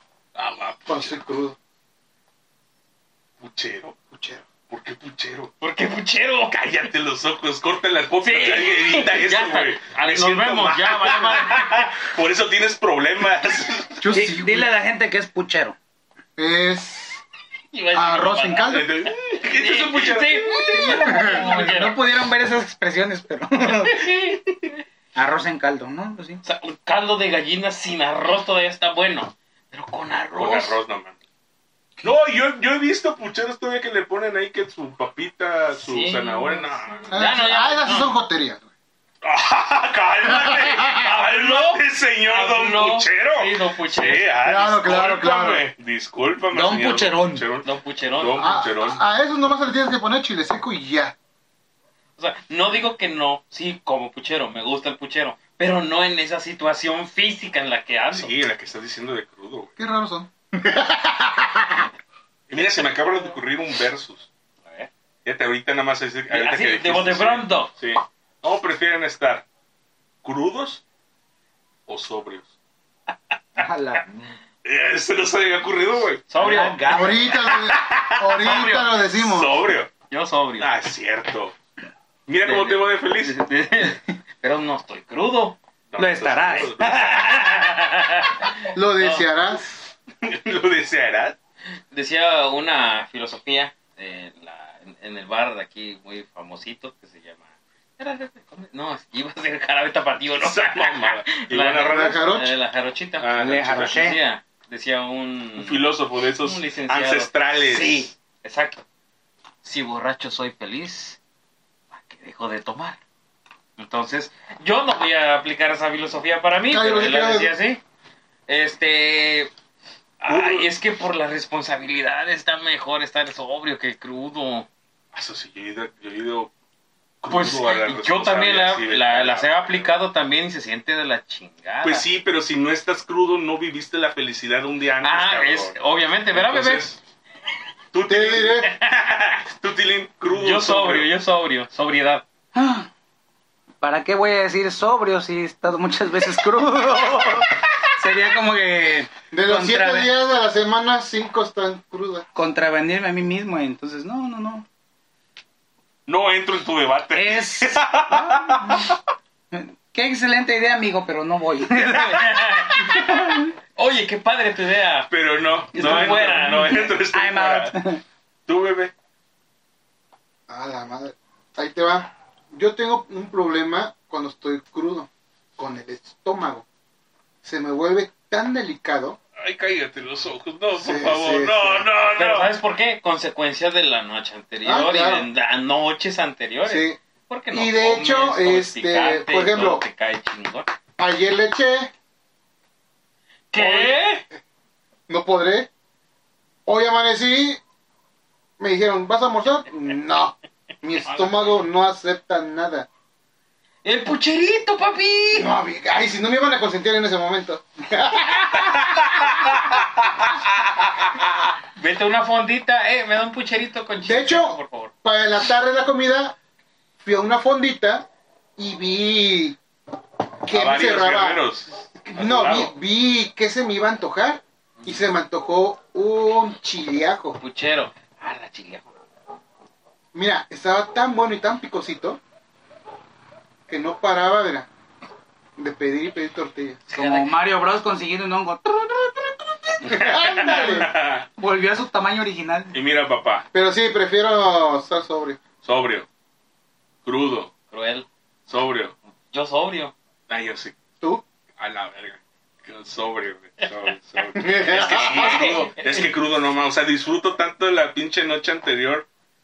Ah, va, Cuando estoy crudo. puchero. Puchero. ¿Por qué puchero? ¿Por qué puchero? Cállate los ojos, corta las copas. Sí. Alguien edita Ya eso, está. güey. A ver, Me nos siento vemos, mal. ya, vale madre. Por eso tienes problemas. Yo Di- sí, güey. dile a la gente que es puchero. Es Iba a decir una arroz en barbacoa. caldo. Este es un puchero. Sí, un puchero. No pudieron ver esas expresiones, pero. Arroz en caldo, ¿no? Pues sí. O sea, un caldo de gallina sin arroz todavía está bueno. Pero con arroz. Con arroz, no mames. No, yo, yo he visto pucheros todavía que le ponen ahí que su papita, su Sí. zanahoria. No. mames. Ya, no, ya, Ah, esas sí no. son joterías. güey. ¡Ah, cálmate, cálmate, señor don Habló- Puchero. Ah, Sí, don Puchero. Sí, ah, Claro, claro, discúlpame, Discúlpame, Don señor Pucherón. Don Pucherón. Don A, Pucherón. a a Ah, esos nomás le tienes que poner chile seco y ya. O sea, no digo que no, sí, como puchero, me gusta el puchero, pero no en esa situación física en la que ando. Ah, Sí, la que estás diciendo de crudo, güey. Qué raros son. Y mira, se me acaba de ocurrir un versus. A ver. Fíjate, ahorita nada más es... ahorita Así, que de dijiste, bote sí. pronto. Sí. ¿Cómo prefieren estar? ¿Crudos o sobrios? Eh, Se nos había ocurrido, güey. Sobrio. Ahorita lo, de- ahorita lo decimos. Sobrio. Yo sobrio. Ah, es cierto. Mira cómo te voy de feliz. pero no estoy crudo. No, Lo estarás. eh. Lo desearás. Lo desearás. Decía una filosofía de la- en- en el bar de aquí muy famosito que se llama... este No, es que iba a ser jarabe tapatío, ¿no? Esa mamada. Y van a La arrancar. Eh, jarocha. la jarochita. Ah, Le jaroché. decía, decía un... Un filósofo de esos Un licenciado. ancestrales. Sí, exacto. Si borracho soy feliz, ¿para qué dejo de tomar? Entonces, yo no voy a aplicar esa filosofía para mí, Cállate, pero él la cállate. decía así. Este. Ay, es que por la responsabilidad está mejor estar sobrio que crudo. Ah, Eso sí, yo he ido, yo he ido Pues crudo a la yo también la, responsabilidad, sí, de- la- las he aplicado también y se siente de la chingada. Pues sí, pero si no estás crudo, no viviste la felicidad un día antes. Ah, cabrón. es, obviamente, ¿verdad, bebé? Entonces, Tú, Te Tilín, diré. tú, Tilín, crudo. Yo sobrio, yo sobrio, sobriedad. ¿Para qué voy a decir sobrio si he estado muchas veces crudo? Sería como que De los siete contrave- días de la semana, cinco están crudas. contravenirme a mí mismo, entonces no, no, no. No entro en tu debate. Es Qué excelente idea, amigo, pero no voy. Oye, qué padre tu idea. Pero no, no Estoy entro, fuera. no entro. estoy I'm fuera. out. Tú, bebé. A la madre. Ahí te va. Yo tengo un problema cuando estoy crudo, con el estómago. Se me vuelve tan delicado. Ay, cállate los ojos. No, por Sí, favor. no, sí, sí. no, no, Pero ¿sabes por qué? Consecuencia de la noche anterior Ah, claro. y de las noches anteriores. Sí. Porque no Y de comes, hecho, todo es este, picante por y todo ejemplo- te cae chingón. Ayer le eché, ¿Qué? no podré. Hoy amanecí, me dijeron, ¿vas a almorzar? No. Mi estómago no acepta nada. El pucherito, papi. No, mi- ay, si no me iban a consentir en ese momento. Vete a una fondita, eh, me da un pucherito con chile, De hecho, por favor. para la tarde de la comida, fui a una fondita y vi que A me varios cerraba. guerreros. a tu No, vi, lado. vi que se me iba a antojar y se me antojó un chiliaco. Puchero. Ah, la chile. Mira, estaba tan bueno y tan picosito que no paraba, mira, de pedir y pedir tortillas. Como Mario Bros consiguiendo un hongo. ¡Ándale! Volvió a su tamaño original. Y mira, papá, Pero sí, prefiero estar sobrio. sobrio, crudo, Cruel. sobrio. Yo sobrio. Ay, yo sí. ¿Tú? A la verga. Qué Sobrio, güey. Sobrio, sobrio. Es que sí, crudo. Es que crudo no mames. O sea, disfruto tanto de la pinche noche anterior,